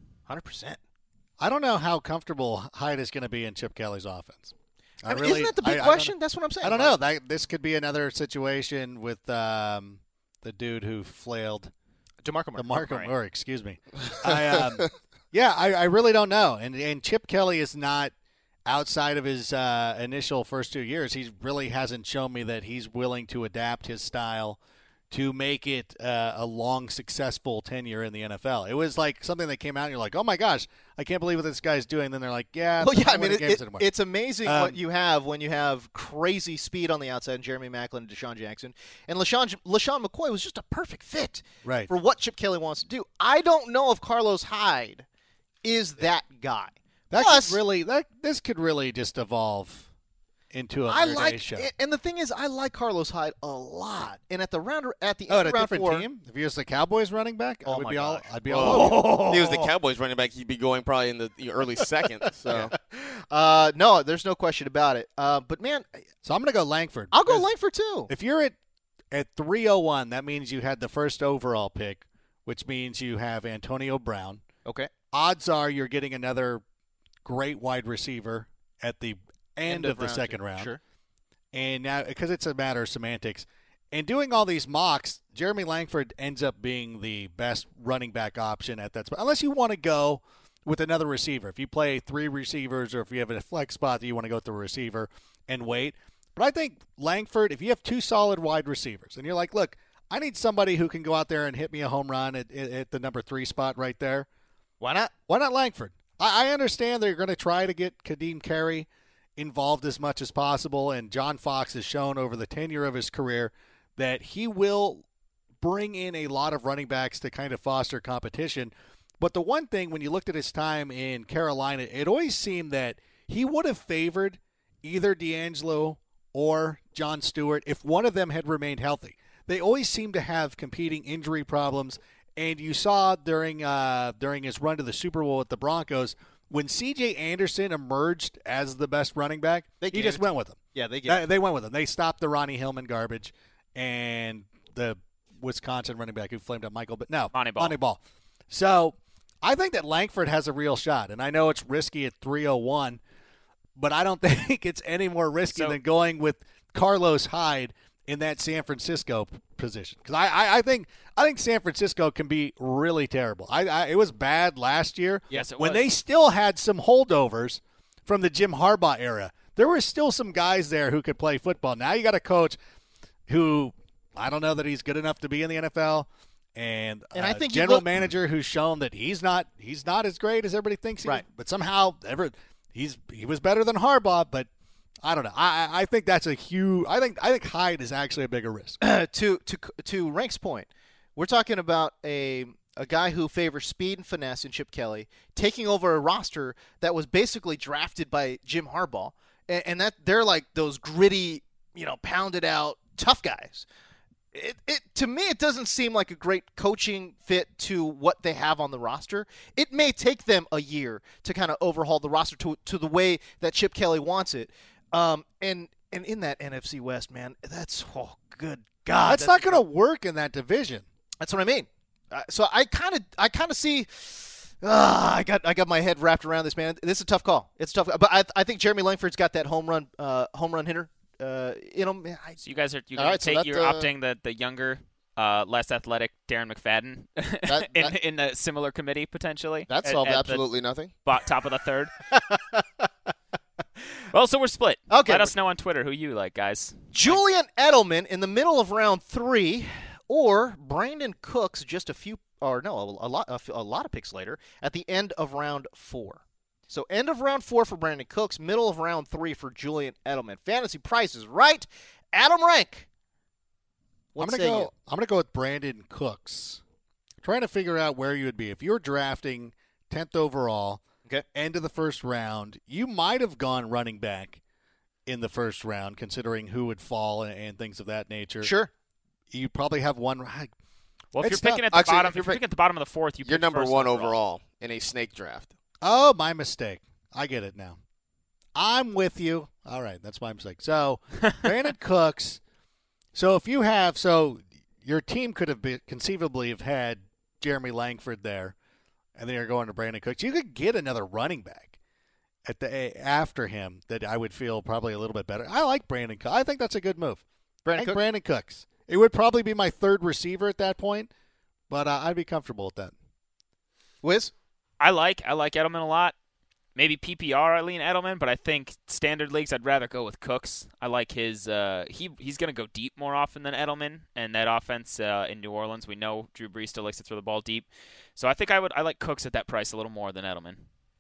100%. I don't know how comfortable Hyde is going to be in Chip Kelly's offense. I I mean, really- isn't that the I- I big don't- question? That's what I'm saying. I don't know. That, this could be another situation with um, the dude who flailed DeMarco Murray. the Markham Murray. Excuse me. I, um, yeah, I, I really don't know. And and Chip Kelly is not outside of his uh, initial first two years. He really hasn't shown me that he's willing to adapt his style to make it uh, a long, successful tenure in the NFL. It was like something that came out, and you're like, oh my gosh, I can't believe what this guy's doing. then they're like, yeah, Well, yeah, I mean, we're winning it, games it- anymore. it's amazing Um, what you have when you have crazy speed on the outside and Jeremy Macklin and Deshaun Jackson. And LaShawn, LaShawn McCoy was just a perfect fit Right. for what Chip Kelly wants to do. I don't know if Carlos Hyde is that guy. that Plus, could really that this could really just evolve into a I Verde like, show. and- and the thing is, I like Carlos Hyde a lot. And at the round, at the Oh, end at a of round different four, team. If he was the Cowboys running back, Oh I would my be all. gosh. I'd be all. over it. If he was the Oh. Cowboys running back, he'd be going probably in the the early second. So Uh, no, there's no question about it. Uh, but man, So I'm gonna go Langford. I'll go because Langford too. If you're at at 301, that means you had the first overall pick, which means you have Antonio Brown. Okay. Odds are you're getting another great wide receiver at the end, End of, of the round second two. round. Sure. And now, because it's a matter of semantics, and doing all these mocks, Jeremy Langford ends up being the best running back option at that spot. Unless you want to go with another receiver. If you play three receivers or if you have a flex spot that you want to go through a receiver and wait. But I think Langford, if you have two solid wide receivers and you're like, look, I need somebody who can go out there and hit me a home run at, at, at the number three spot right there. Why not? Why not Langford? I, I understand they're going to try to get Kadeem Carey involved as much as possible, and John Fox has shown over the tenure of his career that he will bring in a lot of running backs to kind of foster competition. But the one thing, when you looked at his time in Carolina, it always seemed that he would have favored either D'Angelo or John Stewart if one of them had remained healthy. They always seem to have competing injury problems, and you saw during uh, during his run to the Super Bowl with the Broncos when C.J. Anderson emerged as the best running back, They he gave just it to went him. with him. Yeah, they gave They, it they went with him. They stopped the Ronnie Hillman garbage and the Wisconsin running back who flamed up Michael, but no, Bonnie Ball. So I think that Langford has a real shot, and I know it's risky at 301, but I don't think it's any more risky than going with Carlos Hyde in that San Francisco p- position because I, I, I think I think San Francisco can be really terrible. I, I it was bad last year. Yes, it when was. they still had some holdovers from the Jim Harbaugh era, there were still some guys there who could play football. Now you got a coach who I don't know that he's good enough to be in the NFL. And, And I a think you general look- manager who's shown that he's not he's not as great as everybody thinks he Right. is, but somehow ever he's he was better than Harbaugh, but I don't know. I I I think that's a huge. I think I think Hyde is actually a bigger risk. to to to Rank's point, we're talking about a a guy who favors speed and finesse in Chip Kelly taking over a roster that was basically drafted by Jim Harbaugh, and, and that they're like those gritty, you know, pounded out tough guys. It, it to me it doesn't seem like a great coaching fit to what they have on the roster. It may take them a year to kind of overhaul the roster to to the way that Chip Kelly wants it. Um, and and in that NFC West, man, that's oh good God, that's, not going to work in that division. that's what I mean. Uh, so I kind of, I kind of see. ah, I got, I got my head wrapped around this man. This is a tough call. It's a tough, but I, I think Jeremy Langford's got that home run, uh, home run hitter. Uh, you know, man, I, So you guys are you All guys right, so take that, you're uh, opting the the younger, uh, less athletic Darren McFadden in that- in a similar committee potentially. That at- solved at the absolutely nothing. bo- top of the third. well, so we're split. Okay. Let us know on Twitter who you like, guys. Julian Edelman in the middle of round three, or Brandon Cooks just a few, or no, a, a lot, a, f- a lot of picks later at the end of round four. So end of round four for Brandon Cooks, middle of round three for Julian Edelman. Fantasy prices right. Adam Rank. What I'm say gonna go. you? I'm gonna go with Brandon Cooks. Trying to figure out where you would be if you were drafting 10th overall, Okay. end of the first round. You might have gone running back in the first round, considering who would fall and, and things of that nature. Sure. you probably have one. Well, if It's you're picking tough. at the Actually, bottom, if if you're you're pick- picking at the bottom of the fourth, you You're pick number first one overall in a snake draft. Oh, my mistake. I get it now. I'm with you. All right, that's my mistake. So, Brandon Cooks. So if you have, so your team could have been, conceivably have had Jeremy Langford there, and then you're going to Brandon Cooks. You could get another running back at the a- after him that I would feel probably a little bit better. I like Brandon. Cook. I think that's a good move. I Brandon like Cooks. Brandon Cooks. It would probably be my third receiver at that point, but uh, I'd be comfortable with that. Wiz? I like I like Edelman a lot. Maybe PPR I lean Edelman, but I think standard leagues I'd rather go with Cooks. I like his uh, he he's gonna go deep more often than Edelman, and that offense uh, in New Orleans we know Drew Brees still likes to throw the ball deep. So I think I would I like Cooks at that price a little more than Edelman.